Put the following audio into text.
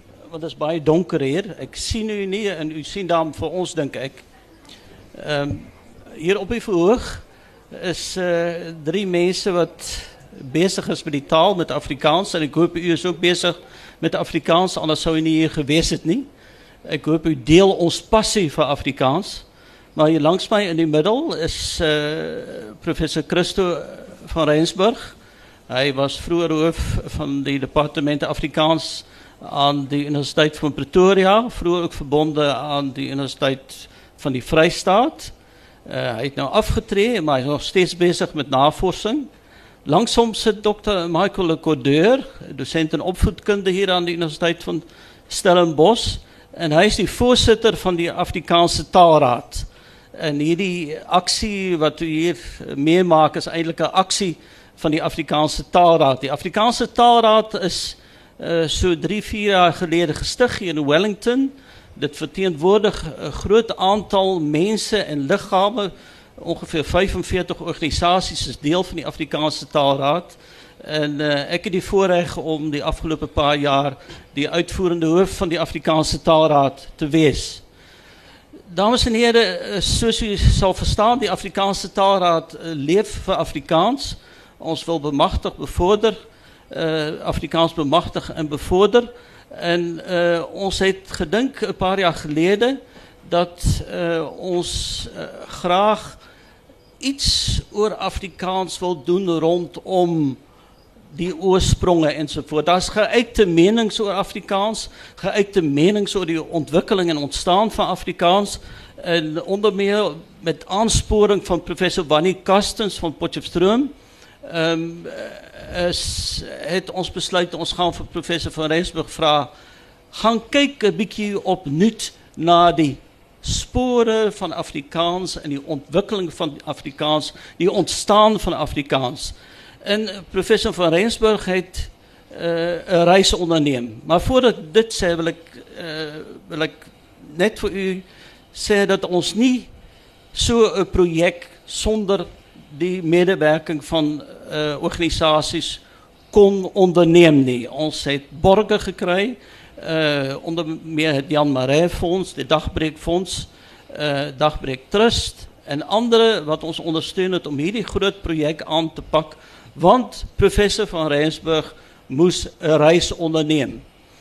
Want dit is baie donker hier. Ek sien u nie en u sien dan vir ons dink ek. Ehm hier op die verhoog is uh drie mense wat besig is met die taal met Afrikaans en ek hoop u is ook besig met Afrikaans anders sou u nie hier gewees het nie. Ek hoop u deel ons passie vir Afrikaans. Maar hier langs my in die middel is uh professor Christo van Rensburg. Hij was vroeger hoof van de departementen Afrikaans aan de Universiteit van Pretoria. Vroeger ook verbonden aan de Universiteit van die Vrijstaat. Hij heeft nu afgetreden, maar hij is nog steeds bezig met navorsing. Langzaam zit dokter Michael Le Cordeur, docent in opvoedkunde hier aan de Universiteit van Stellenbosch. En hij is de voorzitter van die Afrikaanse taalraad. En hierdie actie wat u hier meemaakt is eigenlijk een actie van die Afrikaanse Taalraad. Die Afrikaanse Taalraad is uh, so 3, 4 jaar gelede gestig hier in Wellington. Dit verteenwoordig 'n groot aantal mense en liggame. Ongeveer 45 organisasies is deel van die Afrikaanse Taalraad. En uh, ek het die voorreg om die afgelope paar jaar die uitvoerende hoof van die Afrikaanse Taalraad te wees. Dames en heren, eh, soos u sal verstaan, die Afrikaanse Taalraad leef vir Afrikaans ons wil bemachtig, bevorder, uh, Afrikaans bemachtig en bevorder. En uh, ons heeft gedink een paar jaar geleden dat uh, ons graag iets oor Afrikaans wil doen rondom die oorsprongen enzovoort. Daar is geuite menings oor Afrikaans, geuite menings oor die ontwikkeling en ontstaan van Afrikaans. En onder meer met aansporing van professor Wannie Kastens van Potchefstroom um, is het ons besluit ons gaan vir professor van Rensburg vra gaan kyk 'n bietjie op nuut na die spore van Afrikaans en die ontwikkeling van Afrikaans, die ontstaan van Afrikaans. En professor van Rensburg het uh, 'n reis onderneem. Maar voordat dit sê wil ek uh, wil ek net vir u sê dat ons nie so 'n projek sonder die medewerking van uh, organisasies kon onderneem nie. Ons het borge gekry uh onder meer het Jan Maree Fonds, die Dagbreek Fonds, uh Dagbreek Trust en andere wat ons ondersteun het om hierdie groot projek aan te pak want professor van Rensburg moes 'n reis onderneem.